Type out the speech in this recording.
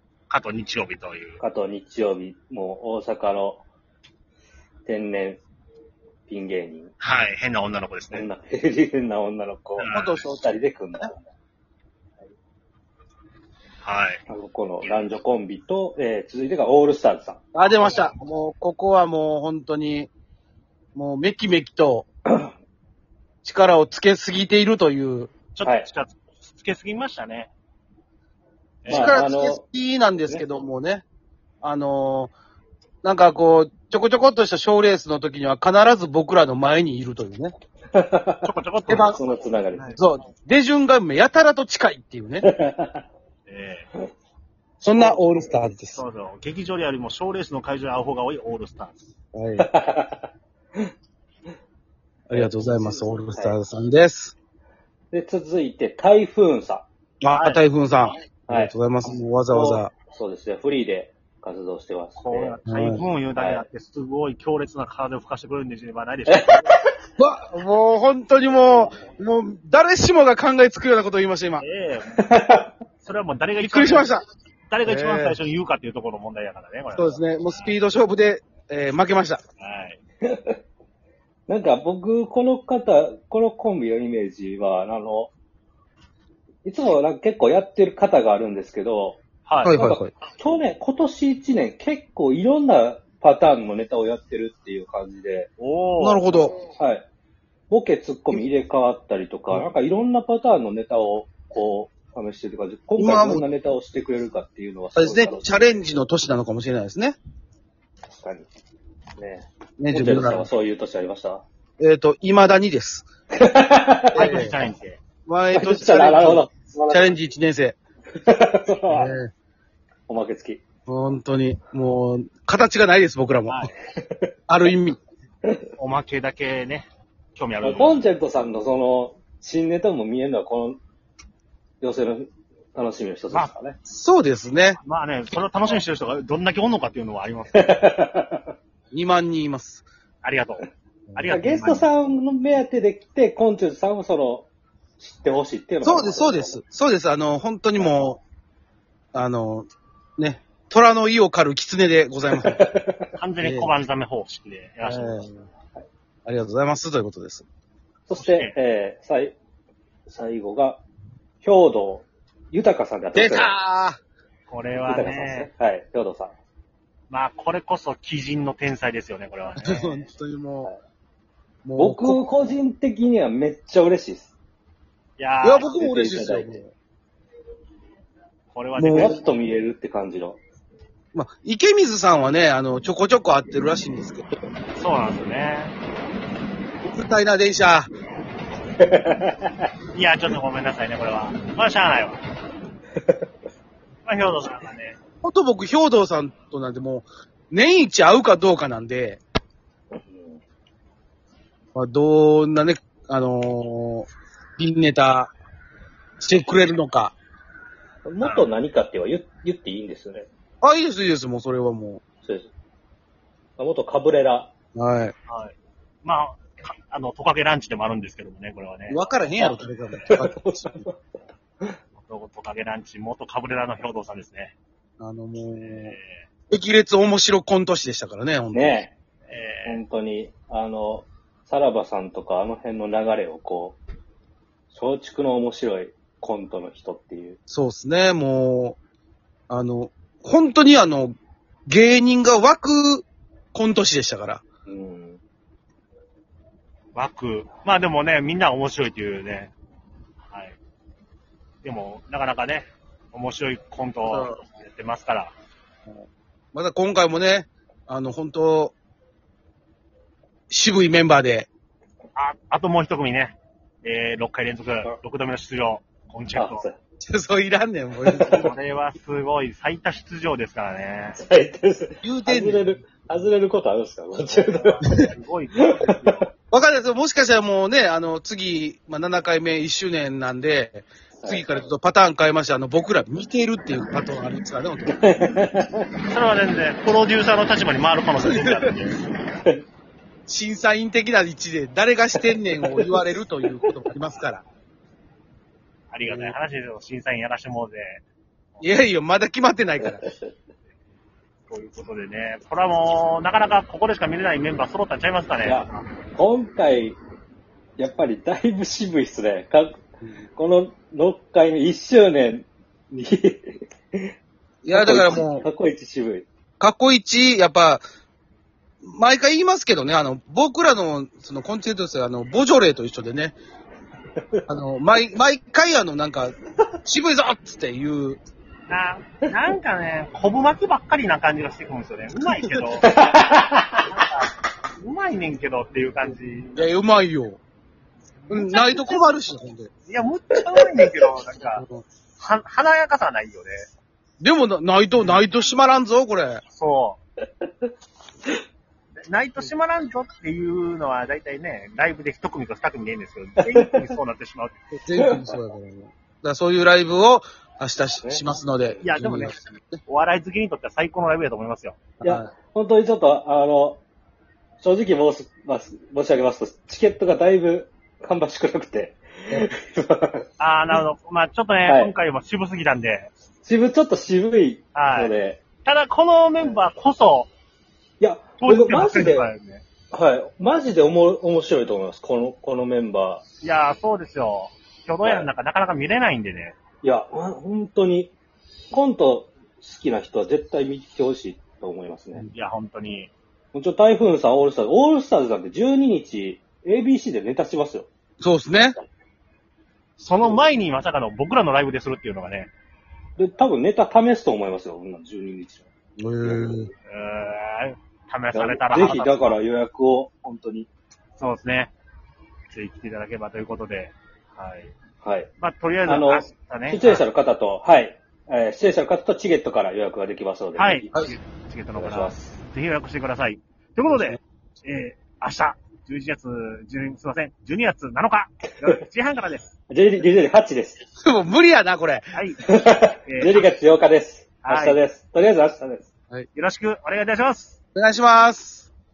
加藤日曜日というー、。加藤日曜日、もう大阪の天然ピン芸人。はい、変な女の子ですね変。な、変な女の子。うん元二招人待。で組んだ。はい。この男女コンビと、えー、続いてがオールスターズさん。あ、出ました。もう、ここはもう本当に、もうめきめきと、力をつけすぎているという、ちょっと近つけすぎましたね。えーまあ力つけすぎなんですけどもね、あのー、なんかこう、ちょこちょこっとした賞レースの時には必ず僕らの前にいるというね。ちょこちょこっと出。番そのつながり。はいそう。出順がやたらと近いっていうね。ええ そんなオールスターズです。そうそう。劇場よりも賞レースの会場に会う方が多いオールスターズ。はい。 ありがとうございます。オールスターズさんです。で、続いて、台風さはいあ、台風さん。ありはいがとうございます。もうわざわざ。ん。そうですね、フリーで活動してます、これはね。台風を言うだけあって、すごい強烈な風を吹かしてくるんでしょない でしょうか。うわ、もう本当にもう、もう誰しもが考えつくようなことを言いました、今。ええそれはもう誰がびっ一く番りしました。誰が一番最初に言うかっていうところの問題やからね、これ。そうですね。ね。もうスピード勝負で、えー負けました。はい。なんか僕、この方、このコンビのイメージは、あの、いつもなんか結構やってる方があるんですけど、はい。はいはいはい。去年、今年1年結構いろんなパターンのネタをやってるっていう感じで、おーなるほど。はい。ボケ、ツッコミ入れ替わったりとか、なんかいろんなパターンのネタを、こう、試してる感じで、今今回もどんなネタをしてくれるかっていうのはそうですね。チャレンジ。ジの年なのかもしれないですね。確かに。ねえ。モテルさんは27。そういう年ありましたえっ、と、未だにです。はい、チャレンジで。 毎年チあなるほャど。素晴レらしいンジ1年 生。ねおまけ付き。本当に、もう、形がないです、僕らも。はい ある意味。おまけだけね、興味ある。コンチェルトさんのその、新ネタも見えるのは、この、寄せの楽しみの一つですからね。そうですね。まあね、それを楽しみにしてる人がどんだけおんのかっていうのはありますけど。 2万人います。ありがとう。ありがとう。ゲストさんの目当てで来て、コンチェルトさんもその、知ってほしいっていうのがそうです、そうです。。そうです。あの、本当にもう、あの、ね、虎の意を狩る狐でございます。完全に小判ざめ方式でやらせてもらいましえーありがとうございます、ということです。そして、えー、最、最後が、兵道豊さんであって出ますねたーた。これ豊はさんですねね、。はい、兵道さん。まあこれこそ鬼人の天才ですよね、これ は本ね。当にもう、もう僕、こ個人的にはめっちゃ嬉しいです。いやいや、ー、僕も嬉しいですよ出ていただい。これはもうね、やっと見れるって感じの。まあ、池水さんはね、あの、ちょこちょこ会ってるらしいんですけど、そうなんですよね。絶対な電車。いや、ちょっとごめんなさいね、これは。まあしゃあない わ。まあ、兵頭さんがね、あと僕、兵道さんとなんてもう、年一会うかどうかなんで、まあ、どんなね、あのー、ピンネタしてくれるのか。もっと何かっては言言っていいんですよね。あ、いいです、いいです、もうそれはもそうです。あ元カブレラ。う。ははい。まあ、かあの、トカゲランチでもあるんですけどもね、これはねい。。わからへんやろ、食べ方。トカゲランチ、元カブレラの兵頭さんですね。あの、もう、え激烈面白コント師でしたからね、本当に。ねーええ、ー本当に、あの、さらばさんとかあの辺の流れをこう、松竹の面白いコントの人っていう。そうですね、もう、あの、本当にあの、芸人が湧くコント師でしたから。うん。枠。まあでもね、みんな面白いというね。はい。でも、なかなかね、面白いコントをやってますから。また今回もね、あの、本当渋いメンバーで、 あ、あともう一組ね。えー、6回連続、6度目の出場、コンチェあル、トそ。うそういらんねん、もう。 これはすごい、最多出場ですから ね。最低です。言うてん外ねれん。る、外れることあるんですかこっちのすごいことですよ。わかんないですよ。もしかしたらもうね、あの、次、まあ、7回目1周年なんで、次からちょっとパターン変えまして、あの、僕ら見てるっていうパターンありますからね、本当にそれは全然、プロデューサーの立場に回る可能性全然あるんで。審査員的な位置で、誰がしてんねんを言われるということもありますから。ありがたい話ですよ。審査員やらしてもうぜ。いやいや、まだ決まって ないから。ということでね。これはもう、なかなかここでしか見れないメンバー揃ったんちゃいますかね。いや今回、やっぱりだいぶ渋いっすね。かこの6回目1周年に、いや、だからもう、過去一渋い。過去一、やっぱ、毎回言いますけどね、あの、僕らの、その、コンチェルトス、あの、ボジョレーと一緒で ね、あの、毎、毎回あの、なんか、渋いぞっつっていうな、なんかね、こぶ巻きばっかりな感じがしてくるんですよね。うまい けど、なんかうまいねんけどっていう感じ。いや、うまいよ。うん、ないと困るし、ほんで。いや、むっちゃうまいねんけど、なんか、は、華やかさはないよね。でもな、ないと、ないと閉まらんぞ、これ。そう。ナイト閉まらんぞっていうのは、だいたいね、ライブで一組と二組でいいんですけど、全組そうなってしまう。全国そうやからね。だからそういうライブを明日ししますので。いや、でもねはい、お笑い好きにとっては最高のライブだと思いますよ。いや、本当にちょっと、あの、正直申す、ます申し上げますと、チケットがだいぶ芳しくなくて。あー、なるほど。まあちょっとね、はい今回も渋すぎたんで。 渋、ちょっと渋いはのい。で、ただ、このメンバーこそ、いや、当時僕マジで、はい、ね。マジでおも面白いと思います。この、このメンバいやー、そうですよ。挙動やなんかなかなか見れないんでね。ー。いや、ほん本当に、コント好きな人は絶対見てほしいと思いますね。いや、本当に。もうちょ、台風さん、オールスターズ、オールスターズなんて12日、ABC でネタしますよ。そうですね。その前にまさかの僕らのライブでするっていうのがね。で、多分ネタ試すと思いますよ、こんなん12日。へうーーん、試されたらぜ腹ひ、立つだから予約を、本当に。そうですね。ぜひ来ていただければということで。はい。はい。まあ、とりあえず、あの明日ね。出演者の方と、はい。えー出演者の方とチケットから予約ができますので、はぜい。ひはいチケットおの願いし方ま、す。ぜひ予約してください。ということで、えー、明日、11月、12すいません、12月7日、夜7時半からです。 12.8です。もう無理やな、これ。 はい。えー12月8日です。明はい日です。とりあえず明日です。よろしくお願いいたします。お願いします。